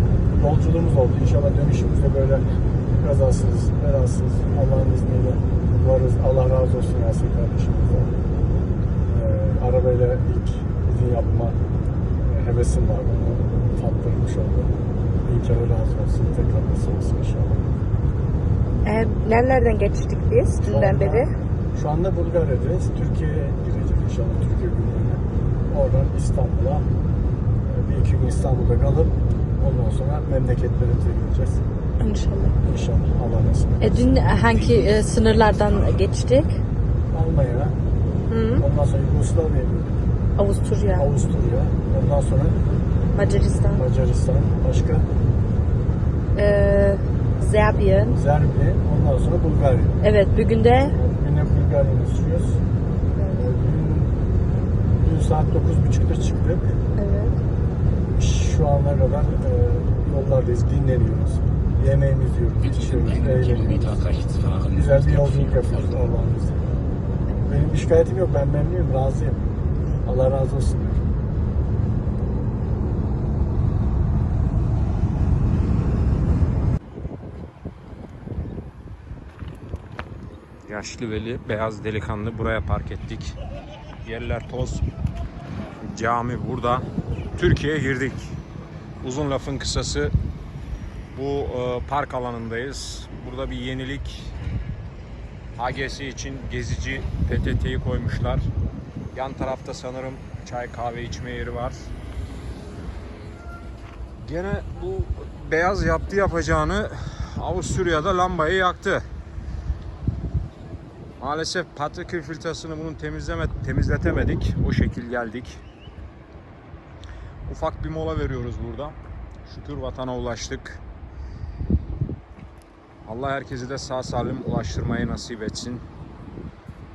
yolculuğumuz oldu. İnşallah dönüşümüzde böyle kazasız, belasız, Allah'ın izniyle varız. Allah razı olsun Yasin kardeşimizden. Ee, arabayla ilk izin yapma hevesim var. Onu tattırmış oldum. Bir kere razı olsun. Tekrar nasıl olsun inşallah. E, nerelerden geçtik biz Şu dünden anda- beri? Şu anda Bulgarya'dayız. Türkiye'ye gireceğiz inşallah Türkiye günlerine. Oradan İstanbul'a e, bir iki gün İstanbul'da kalıp ondan sonra memleketlerimize gideceğiz. İnşallah. İnşallah Allah nasip E, dün hangi e, sınırlardan geçtik? Almanya, Hı? ondan sonra Yugoslavya'ya gittik. Avusturya, Avusturya, ondan sonra Macaristan, Macaristan, başka e, Serbia. Zerbi, ondan sonra Bulgarya. Evet bugün de Yine Bulgarya'ya sürüyoruz. Dün, dün saat 9.30'da çıktık. evet. Şu ana kadar e, yollardayız, dinleniyoruz. Yemeğimizi yiyoruz, içiyoruz, eğleniyoruz. Güzel bir yolculuk yapıyoruz Allah'ın izniyle. Benim bir şikayetim yok, ben memnunum, razıyım. Allah razı olsun. Yaşlı veli, beyaz delikanlı buraya park ettik. Yerler toz. Cami burada. Türkiye'ye girdik. Uzun lafın kısası bu e, park alanındayız. Burada bir yenilik. HGS için gezici PTT'yi koymuşlar. Yan tarafta sanırım çay kahve içme yeri var. Gene bu beyaz yaptı yapacağını Avusturya'da lambayı yaktı. Maalesef patikül filtresini bunun temizleme, temizletemedik. O şekil geldik. Ufak bir mola veriyoruz burada. Şükür vatana ulaştık. Allah herkesi de sağ salim ulaştırmayı nasip etsin.